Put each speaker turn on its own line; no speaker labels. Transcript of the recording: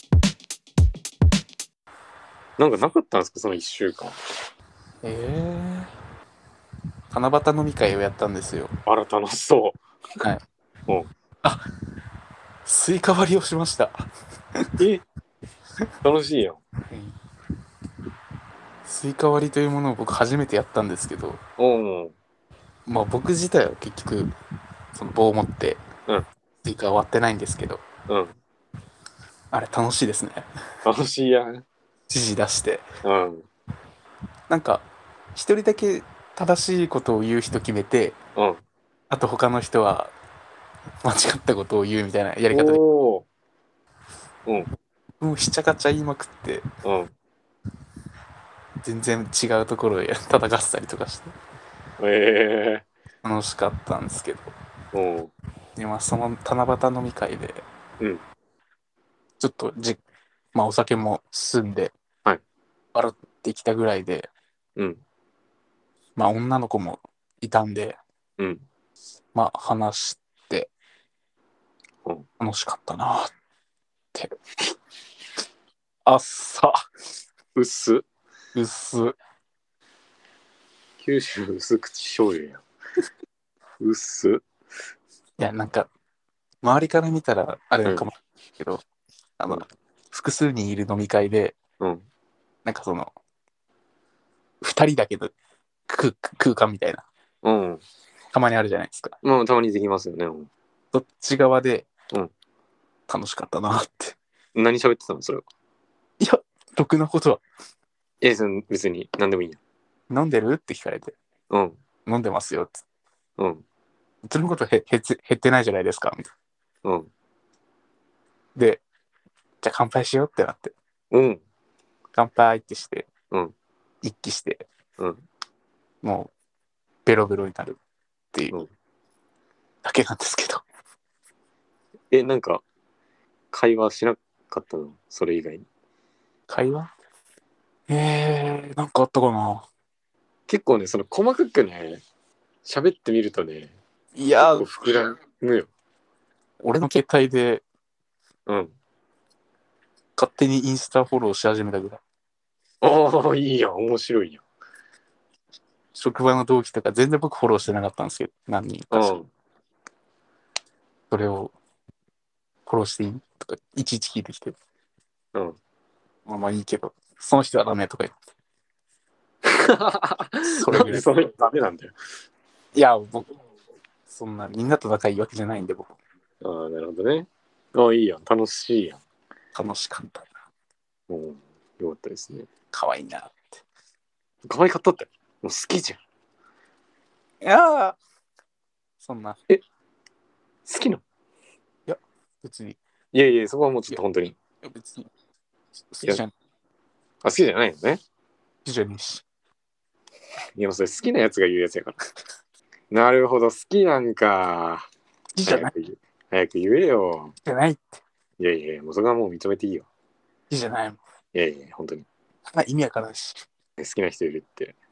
なんかなかったんですかその1週間
ええ七夕飲み会をやったんですよ
あら楽し そう
はい
おう
あスイカ割りをしました
え楽しいよ
スイカ割りというものを僕初めてやったんですけど
うん
まあ僕自体は結局その棒を持って
うん
スイカ割ってないんですけど、
うん
あれ楽しいですね
楽しいやん
指示出して
うん
なんか一人だけ正しいことを言う人決めて
うん
あと他の人は間違ったことを言うみたいなやり方で
お
もうひちゃかちゃ言いまくって
ーうん。
全然違うところへ叩かせたりとかして
ええ
楽しかったんですけど
ー。うん。
で、まあ、その七夕飲み会で、
うん
ちょっとじ、まあ、お酒も済んで、
はい
笑ってきたぐらいで、
うん。
まあ、女の子もいたんで、
うん。
まあ、話して
うん、
楽しかったなって。あっさ、
うっす。
うっす。
九州薄口醤油やん。薄っ。
いや、なんか、周りから見たらあれかもしれないけど、あ
う
の
ん、
複数人いる飲み会で、
うん。
なんかその、二人だけの空空間みたいな、
うん。
たまにあるじゃないですか。
まあ、たまにできますよね。うん
どっち側で、
うん
楽しかったなって。
何喋ってたのそれは。
いや、ろくなことは、
え、その別に何でもいいや。
飲んでるって聞かれて、
うん。
飲んでますよって。
うん。
そのことへへつ減ってないじゃないですか、みたい
うん。
な。で、じゃあ乾杯しようってなって、
うん。
乾杯ってして、
うん
一気して、
うん、
もう、ベロベロになるっていううんだけなんですけど。
え、なんか、会話しなかったのそれ以外に。
会話えー、なんかあったかな
結構ね、その細かくね、喋ってみるとね、
いや
こう膨らむよ。
俺の携帯で
うん。
勝手にインスタフォローし始めたぐらい。
ああ、いいやん。面白いやん。
職場の同期とか全然僕フォローしてなかったんですけど、何人
う
かしか
ん。
それをフォローしていいとか、いちいち聞いてきて。
うん。
まあまあいいけど、その人はダメとか言って。それ
なん
ぐら
で
い
それダメなんだよ。
いや、僕、そんなみんなと仲いいわけじゃないんで、僕、
ああ、なるほどね。ああ、いいやん。楽しいやん。
楽しかったな。
うん。よかったですね。
可愛いなって。
可愛かったって。もう好きじゃん。
いやーそんな、
好きなの
別に、い
いやいや、そこはもうちょっと本当に。
や別に、好きじゃん、好
あ、好きじゃないのね。
きじゃねえし。
いや、もうそれ好きなやつが言うやつやから。 なるほど、好きなんか。
好きじゃな
早
い、好
く言え早く言えよ。
きじゃない、好
いやいや、もうそこはもう認めていいよ。
きじゃない。
いやいや、本当に。
あ意味わからんし。
好きな人いるって。